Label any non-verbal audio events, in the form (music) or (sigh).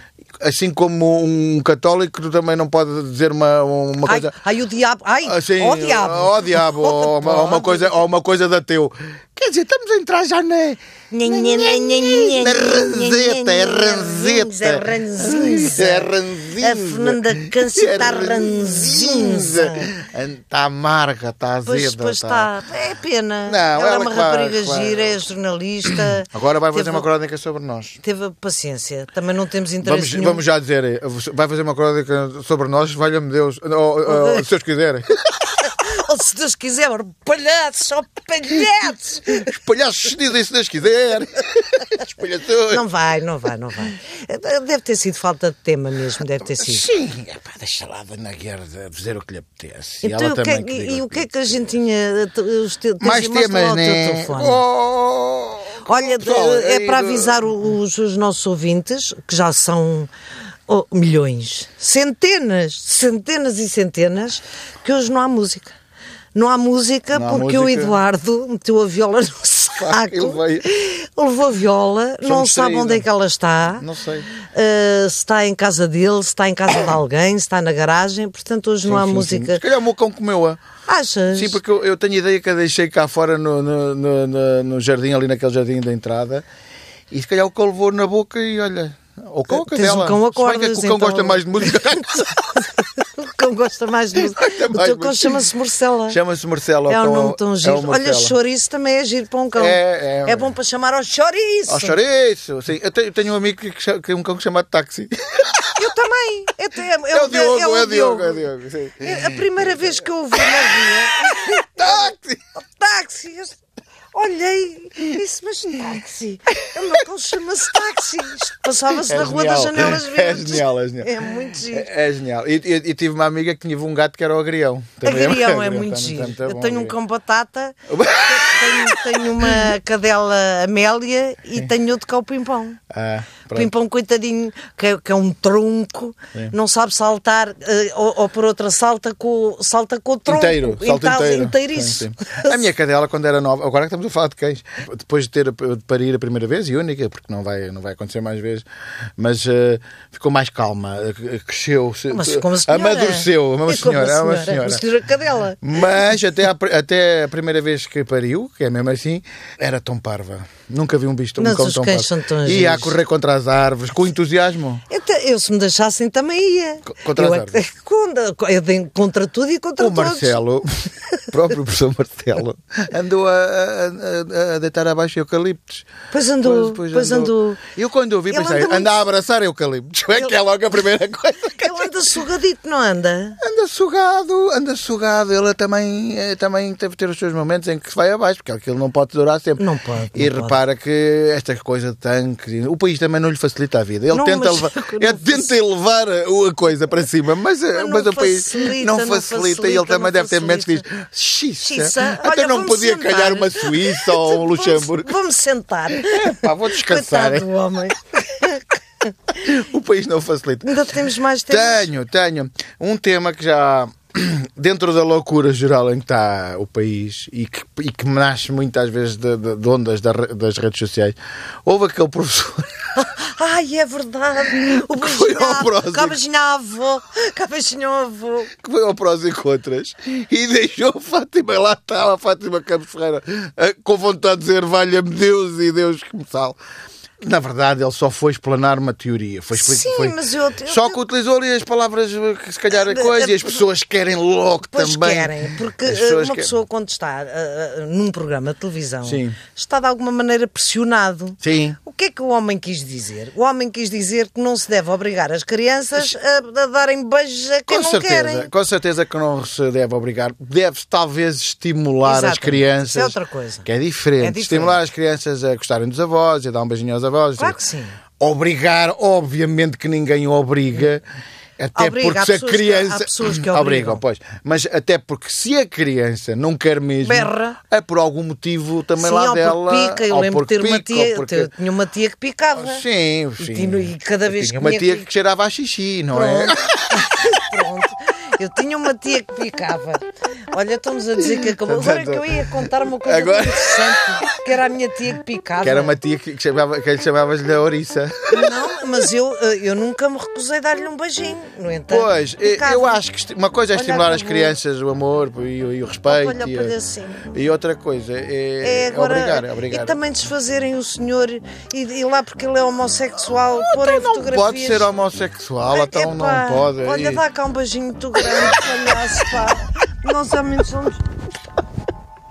assim como um católico também não pode dizer uma, uma Ai, coisa. ai, o diabo. Ai, Assim, ó diabo. (laughs) ó diabo, ou uma, ou uma coisa, ou uma coisa de ateu. Quer dizer, estamos a entrar já na. Nhe, nhe, nhe, nhe, nhe, Na nhe, ranzeta, nhe, é nhe, ranzeta. É ranzinza. É ranzinza. É A Fernanda Câncio está ranzinza. Está tá amarga, está azeda. Pois, pois tá. está. É pena. Não, ela, é ela, uma claro, rapariga claro. gira, é jornalista. Agora vai fazer Teve- uma crónica sobre nós. Teve a paciência. Também não temos interesse Vamos, nenhum. vamos já dizer, eh, vai fazer uma crónica sobre nós, valha-me Deus, eh, ou, ou, oh, se Deus quiser. (laughs) (laughs) Ou se Deus quiser, ora, palhaços, ó palhaços. Espalhaços dizem se Deus quiser. (laughs) Espalhadores. Não vai, não vai, não vai. Deve ter sido falta de tema mesmo, deve ter sido. Sim, epá, deixa lá a Dona Guerra fazer o que lhe apetece. Então, ela o que, é- também que diga e o que é lhe que a gente tinha? te- Os te, tens- Mais mostra lá o temas, teu né? telefone. Oh, Olha, pessoal, é, é aí para do- avisar o- os, os nossos ouvintes, que já são oh, milhões, centenas, centenas e centenas, que hoje não há música. Não há música Não há porque o música. Eduardo meteu a viola (laughs) no saco, ele veio. levou a viola, não sabe distraída. onde é que ela está. Não sei. Uh, se está em casa dele, se está em casa de (coughs) alguém, se está na garagem, portanto hoje não há Sim, sim, música. sim. Se calhar o meu cão comeu-a. Achas? Sim, porque eu, eu tenho ideia que a deixei cá fora no, no, no- no- no jardim, ali naquele jardim da entrada, e se calhar o cão levou na boca e olha. Ou cão ou Tens um cadela. cão, Se bem que é que acordas, o cão então. gosta mais de música. (laughs) o cão gosta mais de música. (laughs) Gosta O mais teu de cão música. chama-se Marcela. Chama-se Marcelo. É o um cão nome é tão o giro. Olha, Marcelo. chouriço também é giro para um cão. É, é. bom para chamar ao chouriço. Ao chouriço. Sim, eu tenho, eu tenho um amigo que, cha- que é um cão chamado táxi. Eu também. Eu te- eu- (laughs) É o Diogo, eu- é o Diogo, é o Diogo. Diogo. sim. É A primeira vez que eu ouvi na via, Táxi! o táxi, eu olhei e disse, mas táxi, o meu cão chama-se táxi. Isto Passava-se É na Rua genial. das Janelas (laughs) É Verdes. genial, é genial. É muito giro. É, é genial. E, e- e tive uma amiga que tinha um gato que era o agrião. Também Agrião é agrião, tá muito também- giro. também- também Eu tenho um agrião. cão batata, tenho, tenho uma cadela Amélia e tenho outro cão Pimpão. (laughs) Ah, pronto. Pimpão, coitadinho, que é, que é um tronco, não sabe saltar, eh, ou, ou por outra salta com, salta com o tronco. Inteiro, salto Então, inteiro. inteiriço. Sim, sim. A minha cadela, quando era nova, agora que estamos a falar de cães, depois de ter de parir a primeira vez, e única, porque não vai, não vai acontecer mais vezes, mas eh, ficou mais calma, eh, cresceu, (laughs) se- Mas ficou uma senhora. amadureceu, uma Ficou senhora, é uma Uma senhora. senhora cadela. Mas até, à pr- até a primeira vez que pariu, que é mesmo assim, era tão parva. Nunca vi um bicho tão, Mas um cão os tão cães parvo. são tão Ia a giros. correr contra as árvores, com entusiasmo. Então, eu, se me deixassem, também ia. Co- contra eu, as é que- (laughs) contra, eu dei contra tudo e contra O todos. Marcelo, (laughs) o próprio professor Marcelo, andou a, a- a- a deitar abaixo eucaliptos. Pois andou, pois andou. Eu quando ouvi Ele pensei, anda anda, muito- a abraçar eucaliptos. (laughs) É que é logo a primeira coisa que Ele anda sugadito, não anda? Anda sugado, anda sugado. Ele também, eh, também teve de ter os seus momentos em que se vai abaixo, porque aquilo não pode durar sempre. Não pode, E não repara que esta coisa de tanques. e- O país também não lhe facilita a vida. Ele Não, tenta, mas- (laughs) levar, não ele tenta elevar a a coisa para cima, mas, eh, não mas o país facilita, não não facilita. e ele facilita, também não deve ter momentos que diz: facilita. Xiça, Xiça, até olha, não vamos podia sentar." calhar uma Suíça ou um Luxemburgo. (laughs) Vamos sentar. Pá, vou descansar. Coitado do homem. O país não facilita. Ainda temos mais tempo. Tenho, tenho. Um tema que já. (clears throat) Dentro da loucura geral em que está o país e que, e que me nasce muitas vezes de, de- de ondas da re- das redes sociais, houve aquele (laughs) professor. Ai, é verdade. O Que foi ao beijinho. próximo. Cá beijinho à avô. Cá beijinho ao avô. que foi ao prós e contras e deixou a Fátima, lá está a Fátima Campos Ferreira, eh, com vontade de dizer valha-me Deus e Deus que me salve. Na verdade, ele só foi explanar uma teoria. Foi, expli- Sim, foi- mas eu- eu- Só que utilizou ali as palavras eh, que se calhar a Eh, coisa e eh, as pessoas querem logo Pois também. querem, porque As eh, pessoas uma que- pessoa quando está eh, eh, num programa de televisão Sim. está de alguma maneira pressionado. Sim. O que é que o homem quis dizer? O homem quis dizer que não se deve obrigar as crianças a, a darem beijos a quem Com não certeza, querem. com certeza que não se deve obrigar. Deve-se talvez estimular as Exatamente. crianças. Isso é outra coisa. Que é diferente. É diferente. Estimular as crianças a gostarem dos avós, a dar um beijinho aos avós. Claro que sim. Obrigar, obviamente que ninguém obriga. Até Obriga, há porque se a pessoas que- criança. há pessoas que obrigam. pois. Mas até porque se a criança não quer mesmo. Berra. É por algum motivo também Sim, lá ou porque dela. pica, eu ou lembro de porque ter uma pica, ou tia, porque- eu tinha uma tia que picava. Oh, Sim, E sim. tinha- e cada vez tinha que uma tinha tia que- que cheirava a xixi, não é? Pronto. Eu tinha uma tia que picava. Olha, estamos a dizer que acabou. Agora é que eu ia contar uma coisa Agora- muito interessante, que era a minha tia que picava. Que era uma tia que, que, chamava, que lhe chamavas-lhe a Ouriça. Não, mas eu, eh, eu nunca me recusei a dar-lhe um beijinho, no entanto. (laughs) Pois, eh, picava. eu acho que esti- uma coisa é Olha, estimular as por favor. crianças o amor e, o- e o respeito. Olha, e, olha a- assim. e outra coisa é, É é agora, obrigar, é obrigar. E também desfazerem o senhor e, e lá porque ele é homossexual, porem fotografias. Ah, então Pode ser homossexual, então Epá, não pode. Olha, E- dá cá um beijinho muito grande, palhaço, pá. Nós ao menos somos.